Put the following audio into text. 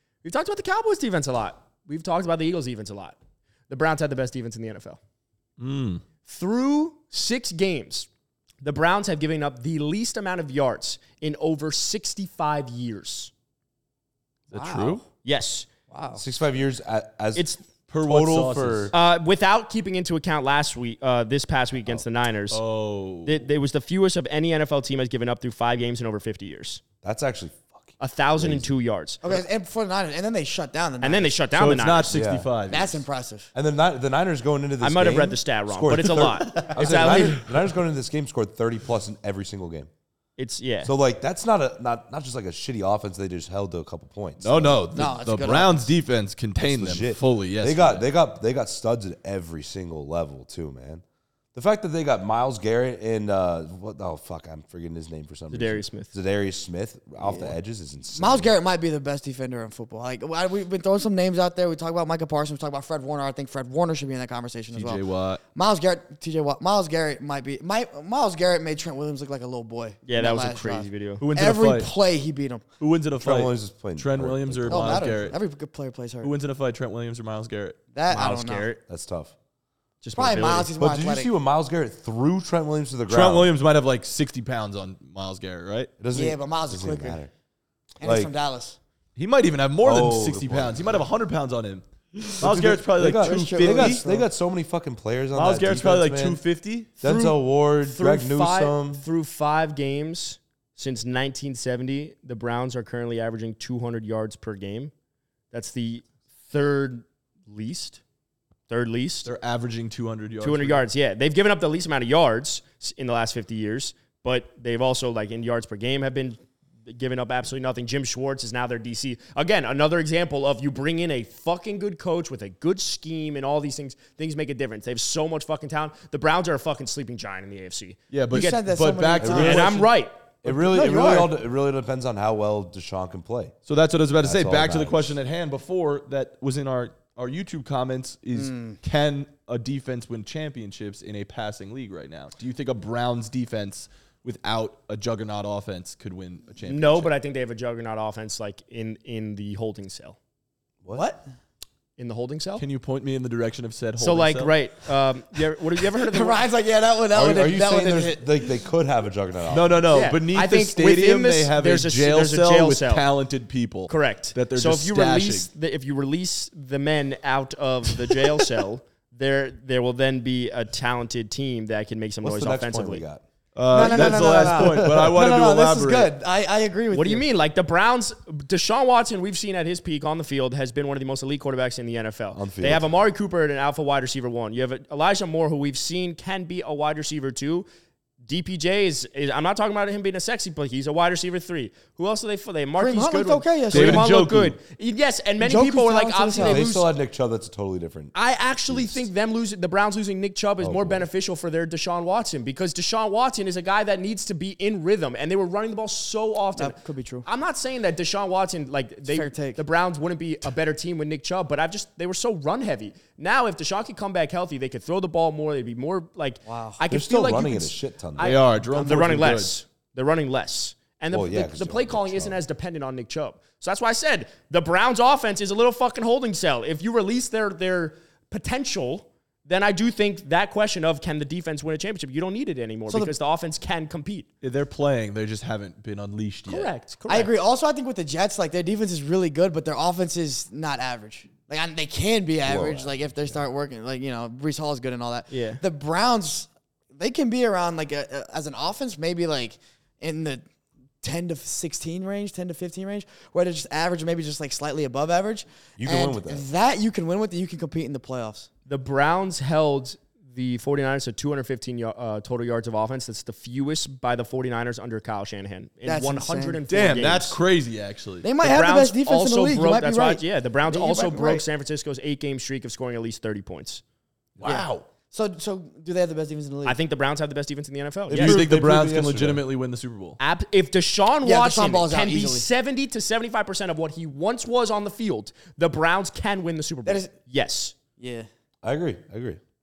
We've talked about the Cowboys defense a lot. We've talked about the Eagles defense a lot. The Browns had the best defense in the NFL. Through six games, the Browns have given up the least amount of yards in over 65 years. Is that true? Yes. Wow. Sixty-five years a- as It's- per What total sauces? for Uh, without keeping into account last week, uh, this past week against the Niners, oh, it, it was the fewest of any NFL team has given up through five games in over 50 years. that's actually fucking. A thousand and two yards. Okay, and for the Niners, and then they shut down the Niners. And then they shut down So the it's Niners. not 65. That's impressive. And then Ni- the Niners going into this. I might have game read the stat wrong, scored but it's a thir- lot. I was It's saying, at Niners, least, the Niners going into this game scored thirty plus in every single game. it's yeah. So like that's not a not not just like a shitty offense. They just held to a couple points. No, no. The, No, it's the a good Browns defense contained them Legit. fully. Yes, they got they got they got studs at every single level too, man. The fact that they got Miles Garrett and uh, what? Oh fuck, I'm forgetting his name for some reason. Zadarius Smith. Zadarius Smith off the edges is insane. Miles Garrett might be the best defender in football. Like I- we've been throwing some names out there. We talk about Micah Parsons. We talk about Fred Warner. I think Fred Warner should be in that conversation as TJ well. Watt. Miles Garrett, TJ Watt. Miles Garrett might be. My, Miles Garrett made Trent Williams look like a little boy. yeah, in that was a last crazy drive. video. Who wins in a Every fight? play he beat him. Who wins in a Trent fight? Williams is playing Trent hurt. Williams or Oh, Miles matter. Garrett? Every good player plays hurt. Who wins in a fight? Trent Williams or Miles Garrett? That I Miles don't know. Garrett. That's tough. Just Probably mobility. Miles. He's more But did you athletic. see when Miles Garrett threw Trent Williams to the ground? Trent Williams might have like 60 pounds on Miles Garrett, right? It doesn't Yeah, even- but Miles is doesn't even quicker. matter. and like- he's from Dallas. He might even have more Oh, than good 60 point. pounds. He might have 100 pounds on him. Miles Garrett's They probably like got, they, 250. got, they got so many fucking players on Miles that Garrett's probably like defense, 250. man. Denzel Ward, through Greg five, Newsome. through five games since 1970, the Browns are currently averaging 200 yards per game. That's the third least. Third least. They're averaging 200 yards. 200 yards, yeah. They've given up the least amount of yards s- in the last 50 years, but they've also, like, in yards per game, have been giving up absolutely nothing. Jim Schwartz is now their DC. Again, another example of you bring in a fucking good coach with a good scheme and all these things. Things make a difference. They have so much fucking talent. The Browns are a fucking sleeping giant in the AFC. Yeah, but, You said that so but many back to times. the And I'm question- right. It really, it you really are. all, de- it really depends on how well Deshaun can play. So that's what I was about to say. all Back that to the matters. question at hand before that was in our, our YouTube comments is Hmm. can a defense win championships in a passing league right now? Do you think a Browns defense without a juggernaut offense could win a championship? No, but I think they have a juggernaut offense, like in in the holding cell. What? In the holding cell. Can you point me in the direction of said? so holding like cell? right, um, you ever, what have you ever heard of the Ryan's like, yeah, that one. That Are, one. are didn't- you that one saying didn't there's, hit. they, they could have a juggernaut? No, no, no. Yeah. Beneath I the think within stadium, this, they have there's a a s- jail there's a cell jail with cell. talented people. Correct. That they're so just if you stashing. release the, if you release the men out of the jail cell, there there will then be a talented team that can make some noise What's the next point we offensively. got? Uh, No, no, that's no, no, the no, last no. point, but I wanted no, no, to no, elaborate. This is good. I, I agree with What do you mean? Like the Browns, Deshaun Watson, we've seen at his peak on the field, has been one of the most elite quarterbacks in the NFL. On field. They have Amari Cooper at an alpha wide receiver one. You have Elijah Moore, who we've seen can be a wide receiver two. DPJ is, is I'm not talking about him being a sexy play. He's a wide receiver three. Who else do they? They have Marquise Kareem Hunt Goodwin. looked okay yesterday. Kareem Hunt looked good. David Yes, and many Njoku's people were like, talented as obviously hell. they They lose. still had Nick Chubb. That's a totally different. I actually think them losing the Browns losing Nick Chubb Oh, is more boy. beneficial for their Deshaun Watson because Deshaun Watson is a guy that needs to be in rhythm, and they were running the ball so often. That could be true. I'm not saying that Deshaun Watson like they fair take. the Browns wouldn't be a better team with Nick Chubb, but I've just they were so run heavy. Now if Deshaun could come back healthy, they could throw the ball more. They'd be more like wow. I They're can feel still like you running could it a s- shit ton. I- They are. Jerome they're running Ford's been less. They're running less. And the, Well, yeah, the- 'cause the they're play on Nick calling isn't Chubb. as dependent on Nick Chubb. So that's why I said the Browns offense is a little fucking holding cell. If you release their their potential, then I do think that question of can the defense win a championship, you don't need it anymore the- because the, offense can compete. good. They're playing. They just haven't been unleashed yet. Correct. Correct. I agree. Also, I think with the Jets, like their defense is really good, but their offense is not average. Like I, they can be average, like if they start working. Like you know, Brees Hall is good and all that. Yeah. The Browns, they can be around like a, a- as an offense, maybe like in the ten to sixteen range, ten to fifteen range, where they're just average, maybe just like slightly above average. You can win And with that. That you can win with. You can compete in the playoffs. The Browns held the 49ers to 215 ya- uh, total yards of offense. That's the fewest by the 49ers under Kyle Shanahan in That's insane. 104 Damn, games. that's crazy. Actually, They might have the best defense in the league. Broke, you might be that's right. why- yeah, the Browns You might also be broke right. San Francisco's eight-game streak of scoring at least 30 points. wow. So, so do they have the best defense in the league? I think the Browns have the best defense in the NFL. Do Yes. you think the They proved Browns it can yesterday. legitimately win the Super Bowl? Ab- if Deshaun Yeah, Deshaun Watson Ball's out can be easily. 70 to 75% of what he once was on the field, the Browns can win the Super Bowl. is- yes. yeah. I agree. I agree.